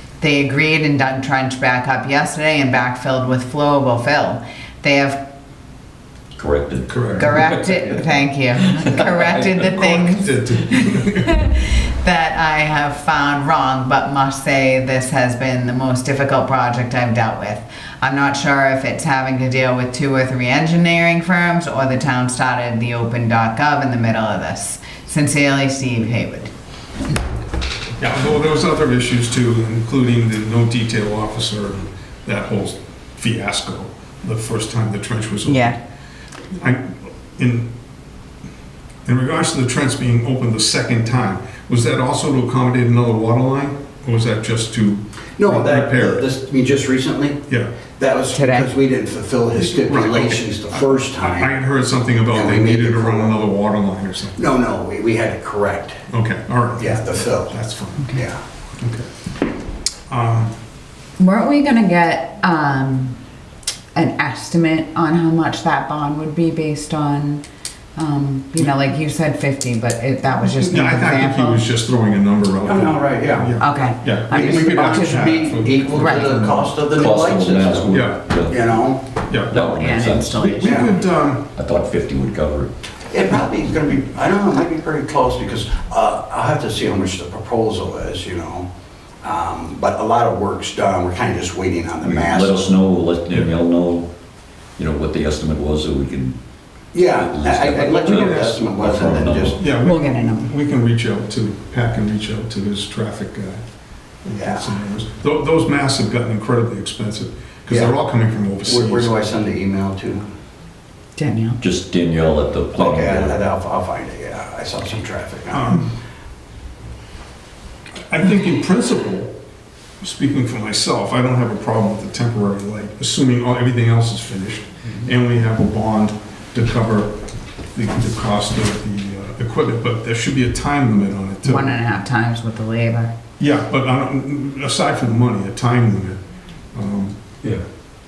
They agreed and dug trench back up yesterday and backfilled with flowable fill. They have Corrected. Correct. corrected, thank you, corrected the things that I have found wrong, but must say this has been the most difficult project I've dealt with. I'm not sure if it's having to deal with two or three engineering firms or the town started the open.gov in the middle of this. Sincerely, Steve Hayward. Yeah, well, there was other issues too, including the no detail officer, and that whole fiasco, the first time the trench was opened. I- In, in regards to the trench being opened the second time, was that also to accommodate another water line? Or was that just to No, that, repair it? this, I mean, just recently, Yeah. that was Today. because we didn't fulfill his Right, okay. stipulations the first I I had time. heard something about Yeah, they we made needed it to run for- another water line or something. No, no, we, we had to correct, Okay, all right. yeah, the fill, That's fine, yeah. okay. Um, Weren't we gonna get, um, an estimate on how much that bond would be based on, um, you know, like you said fifty, but it, that was just an Yeah, I thought that he example. was just throwing a number out. Oh, no, right, yeah. Okay. Yeah. I'm We- just- we could ask just Chad be for- Equal Right. to the cost of the new Cost light of the mask system, would- Yeah. you know? Oh. Yeah. That would make And sense. We we installation. Yeah. could, um, I thought 50 would cover it. It probably is gonna be, I don't know, it might be pretty close because uh, I'll have to see how much the proposal is, you know? Um, But a lot of work's done, we're kind of just waiting on the mass. Let us know, let Danielle know, you know, what the estimate was, so we can, Yeah, I- I- I'd let you know what the estimate was and then just, yeah, We'll we- get a number. we can reach out to, Pat can reach out to his traffic guy. and get Yeah. some numbers. Tho- Those masks have gotten incredibly expensive, because they're Yeah. all coming from where- where do I overseas. send the email to? Danielle. just Danielle at the Okay, I- planning board. I'll, I'll find it, yeah, I saw some traffic. Um, I think in principle, speaking for myself, I don't have a problem with the temporary light, assuming all, everything else is finished, Mm-hmm. and we have a bond to cover the, the cost of the uh, equipment, but there should be a time limit on it too. One and a half times with the labor. Yeah, but I don't- aside from the money, a time limit, um, Yeah.